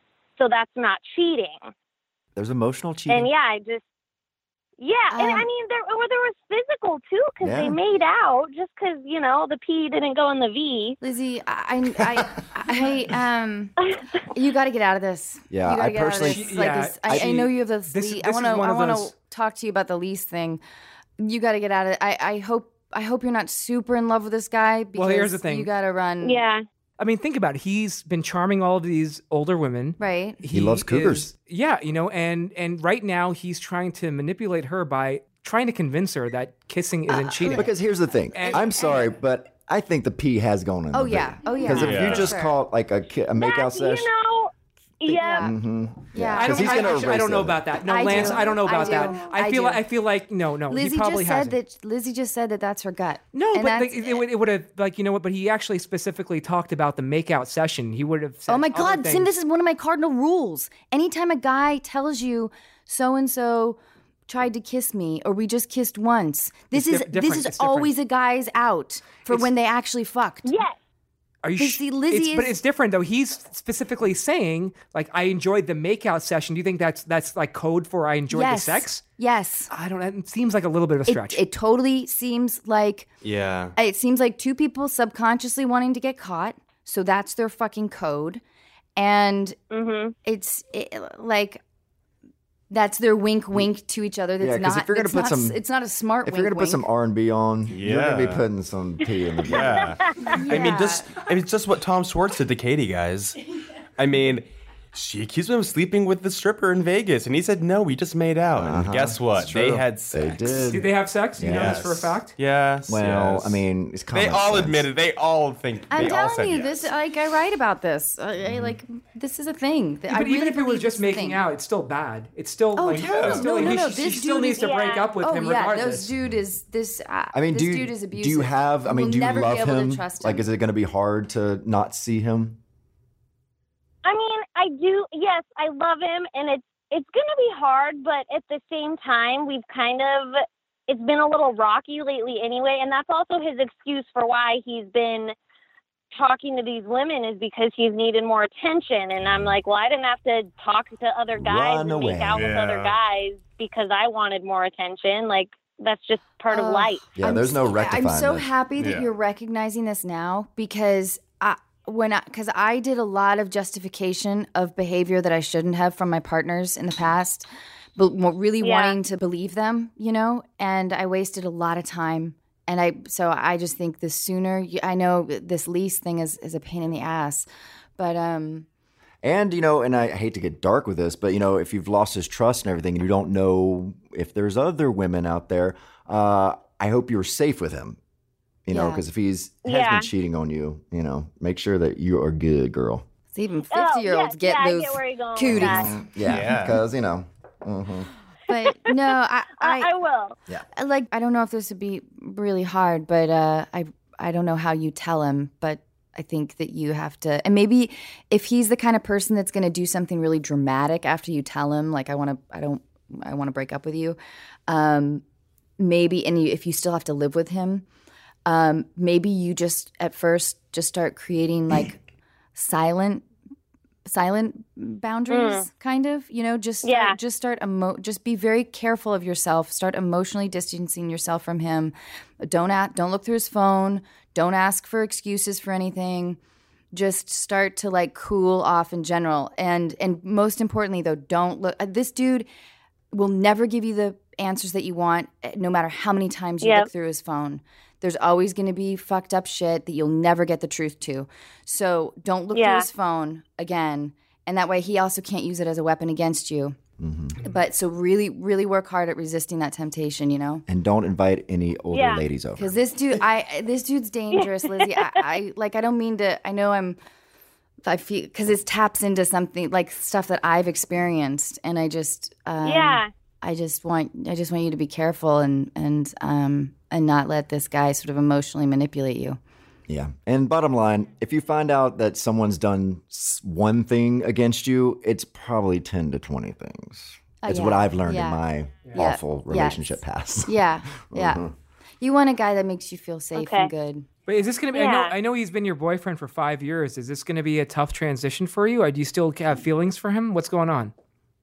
So that's not cheating. There's emotional cheating. Um, And yeah, I just, yeah. and I mean, there, or there was physical too, because Yeah. they made out just because, you know, the P didn't go in the V. Lizzie, I, I, I, I um, you got to get out of this. Yeah, you gotta I get out of personally- this, She- like yeah, this. I, I she- know you have this. this- lea- I this want to. is one I of want those- to talk to you about the lease thing. You got to get out of. I, I hope. I hope you're not super in love with this guy. Because Well, here's the thing. You got to Mm. run. I mean, think about it. He's been charming all of these older women. Right. He loves cougars. is- yeah, you know, and and right now he's trying to manipulate her by trying to convince her that kissing Uh, isn't cheating. Because here's the thing. I'm sorry, but I think the P has gone in. Oh, yeah. Oh, yeah. Because if Yeah. you just Sure. call it like a, ki- a makeout sesh, You know, yeah. hmm Yeah. I don't, 'Cause he's I, gonna actually, I erase don't know it. about that. No, I Lance, do. I don't know I about do. that. I, I feel do. like I feel like no, no. Lizzie he probably just said hasn't. that. Lizzie just said that that's her gut. No, And but like, that's- it, would, it would have like you know what? But he actually specifically talked about the makeout session. He would have. said Oh my other God, Sim, things. this is one of my cardinal rules. Anytime a guy tells you so and so tried to kiss me or we just kissed once, this It's is this dif- different, is it's different. always a guy's out for when they actually fucked. Yes. Are you But sh- see, Lizzie it's- but is- it's different though. He's specifically saying like I enjoyed the makeout session. Do you think that's that's like code for I enjoyed yes. the sex? Yes. I don't know. It seems like a little bit of a stretch. It, it totally seems like Yeah. it seems like two people subconsciously wanting to get caught, so that's their fucking code, and it's it, like that's their wink, wink to each other. That's Yeah, 'cause not. if you're gonna it's not, put some- it's not a smart. if wink, you're gonna put wink. some R and B on, you're gonna be Yeah. putting some P in the Yeah. I mean, just I mean, it's just what Tom Schwartz did to Katie, guys. I mean, She accused him of sleeping with the stripper in Vegas, and he said no. We just made out, and guess what? Uh-huh. It's They true. had sex. did. Did they have sex? You know this for a Yes. fact? Yes. Well, yes. I mean, it's they common all sense. admitted. They all think. I'm they all said telling you, yes. this uh, like I write about this. I, I Mm-hmm. like this is a thing. Yeah, but even if it was just making out, it's still bad. It's still Oh, like terrible. it's still no, like, no, he- no. she, This she still dude needs to break up with oh, him yeah, regardless. This dude is this. Uh, I mean, this do you, dude is abusive. do you have? I mean, We'll do you never be love able to him? trust Like, is it going to be hard to not see him? I mean, I do. Yes, I love him, and it's it's gonna be hard, but at the same time, we've kind of it's been a little rocky lately, anyway, and that's also his excuse for why he's been talking to these women is because he's needed more attention, and I'm like, well, I didn't have to talk to other guys Run and away. make out with Yeah. other guys because I wanted more attention. Like that's just part Ugh. of life. Yeah, there's no rectifying. I'm so this. happy that you're recognizing this now because I when I because I did a lot of justification of behavior that I shouldn't have from my partners in the past, but wa- really Yeah. wanting to believe them, you know, and I wasted a lot of time. And I so I just think the sooner you, I know this lease thing is is a pain in the ass, but um And you know, and I hate to get dark with this, but you know, if you've lost his trust and everything, and you don't know if there's other women out there, uh, I hope you're safe with him. You know, Yeah. because if he's has Yeah. been cheating on you, you know, make sure that you are good, girl. it's even fifty Oh, year yes, olds get yeah, I get those where you're going with cooties. that. Mm, Yeah, Yeah. because you know. mhm. but no, I, I, I will. Yeah. uh, Like, I don't know if this would be really hard, but uh, I, I don't know how you tell him, but I think that you have to, and maybe if he's the kind of person that's going to do something really dramatic after you tell him, like, I want to, I don't, I want to break up with you, um, maybe, and you, if you still have to live with him, um, maybe you just at first just start creating like silent silent boundaries Mm. kind of you know just start, yeah. just start emo- just be very careful of yourself start emotionally distancing yourself from him don't ask, don't look through his phone don't ask for excuses for anything just start to like cool off in general and and most importantly though don't look uh, this dude will never give you the answers that you want uh, no matter how many times you Yep. look through his phone there's always going to be fucked up shit that you'll never get the truth to so don't look through Yeah. his phone again and that way he also can't use it as a weapon against you but so really really work hard at resisting that temptation you know And don't invite any older Yeah. ladies over. because this dude, I this dude's dangerous, Lizzie. I, I like. I don't mean to. I know I'm. I feel because it taps into something like stuff that I've experienced, and I just um, Yeah. I just want I just want you to be careful and and um and not let this guy sort of emotionally manipulate you. Yeah. And bottom line, if you find out that someone's done s- one thing against you, it's probably 10 to 20 things. Oh, it's yeah. what I've learned Yeah. in my Yeah. awful Yeah. relationship past. Yeah, yeah. Mhm. You want a guy that makes you feel safe and good. But is this going to be? I, Yeah. know, I know he's been your boyfriend for five years. Is this going to be a tough transition for you? Or do you still have feelings for him? What's going on?